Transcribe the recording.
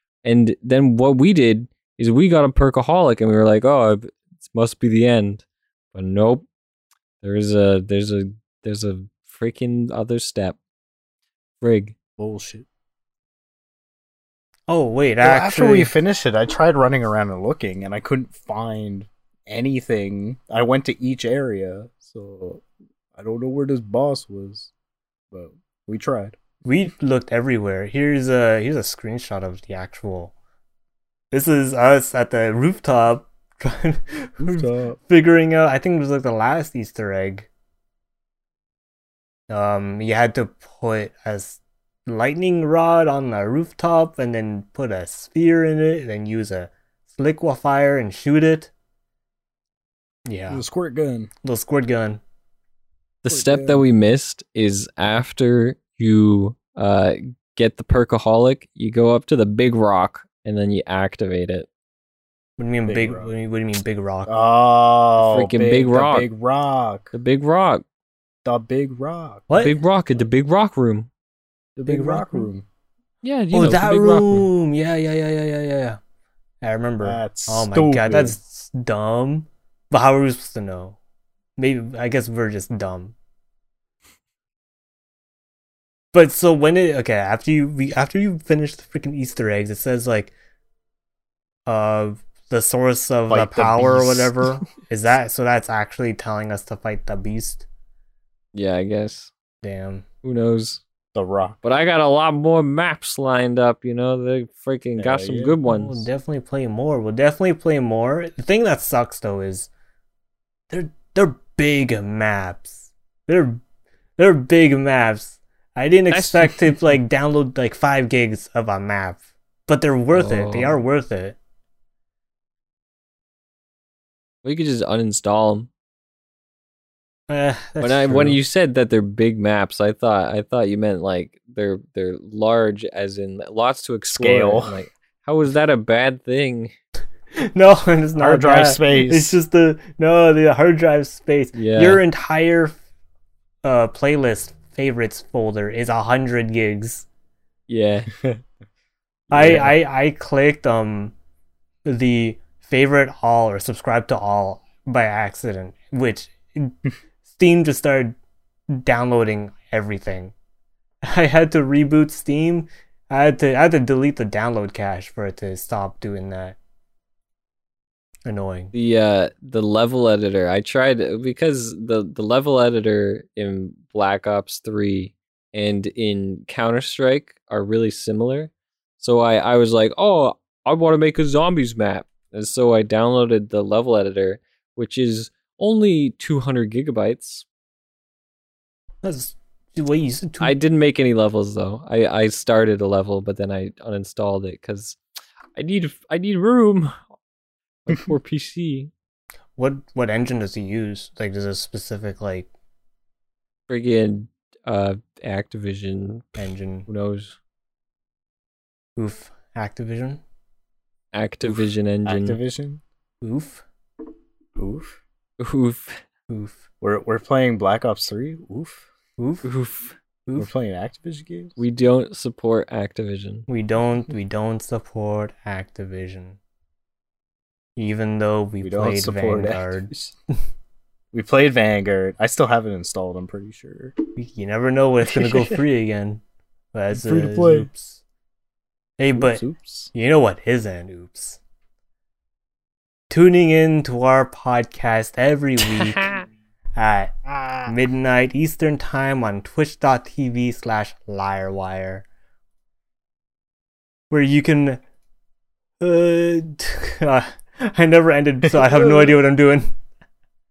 And then what we did is we got a perkaholic and we were like, "Oh, it must be the end." But nope. There's a there's a there's a freaking other step. Frig. Bullshit. oh wait, Well, actually, after we finished it, I tried running around and looking, and I couldn't find anything. I went to each area, so I don't know where this boss was, but we tried. we looked everywhere. Here's a here's a screenshot of the actual. This is us at the rooftop, trying Rooftop. figuring out. I think it was like the last Easter egg. Um, you had to put a s- lightning rod on the rooftop, and then put a sphere in it, and then use a slick fire and shoot it. Yeah, The squirt gun. little squirt gun. Oh, The Poor step that Dan. we missed is after you uh, get the perkaholic, you go up to the big rock and then you activate it. What do you mean Big big? rock. Uh, What do you what do you mean big rock? Oh, Freaking big the rock. big rock, The big rock, the big rock, what? big rock at the big rock room. the big, Big rock rock room. Yeah, you oh, know, the that big room. rock room. Yeah, yeah, yeah, yeah, yeah, yeah, yeah. I remember. That's oh my stupid. god, that's dumb. But how are we supposed to know? Maybe I guess we're just dumb. But so when it okay after you we after you finish the freaking Easter eggs, it says like, uh, the source of Fight the the power or beast. whatever. Is that so? That's actually telling us to fight the beast. Yeah, I guess. Damn. Who knows? the rock. But I got a lot more maps lined up. You know, they freaking got Hell some yeah. good We'll ones. definitely play more. We'll definitely play more. The thing that sucks though is they're they're big maps. They're they're big maps. I didn't That's- expect to like download like five gigs of a map, but they're worth it. They are Oh. worth it. We could just uninstall them. Eh, that's when I when true. you said that they're big maps, I thought I thought you meant like they're they're large, as in lots to explore. Scale. I'm Like, how is that a bad thing? no, it's not Hard drive that. space. It's just the no the hard drive space. Yeah. Your entire uh playlist favorites folder is a hundred gigs. Yeah, I, Yeah. I I clicked um the favorite all or subscribe to all by accident, which Steam just started downloading everything. I had to reboot Steam. I had to I had to delete the download cache for it to stop doing that. Annoying. the uh the level editor. I tried because the the level editor in Black Ops Three and in Counter Strike are really similar. So I I was like, oh, I want to make a zombies map, and so I downloaded the level editor, which is only 200 gigabytes That's wait, you said two- I didn't make any levels though. I, I started a level, but then I uninstalled it because I need I need room. My poor PC. what what engine does he use? Like, does a specific like Friggin' uh Activision. Engine. Who knows? Oof. Activision. Activision engine. Activision. Oof. Oof. Oof. Oof. We're we're playing Black Ops Three. Oof. Oof. Oof. We're Oof. playing Activision games. We don't support Activision. We don't we don't support Activision. Even though we, We played Vanguard. Activision. we played Vanguard. I still have it installed. I'm pretty sure. You never know when it's gonna go free again. But It's it's free to uh, play. Oops. Hey, Oops, but oops. You know what isn't oops? Tuning in to our podcast every week at midnight Eastern Time on twitch.tv slash liarwire, where you can. Uh, I never ended, so I have no idea what I'm doing.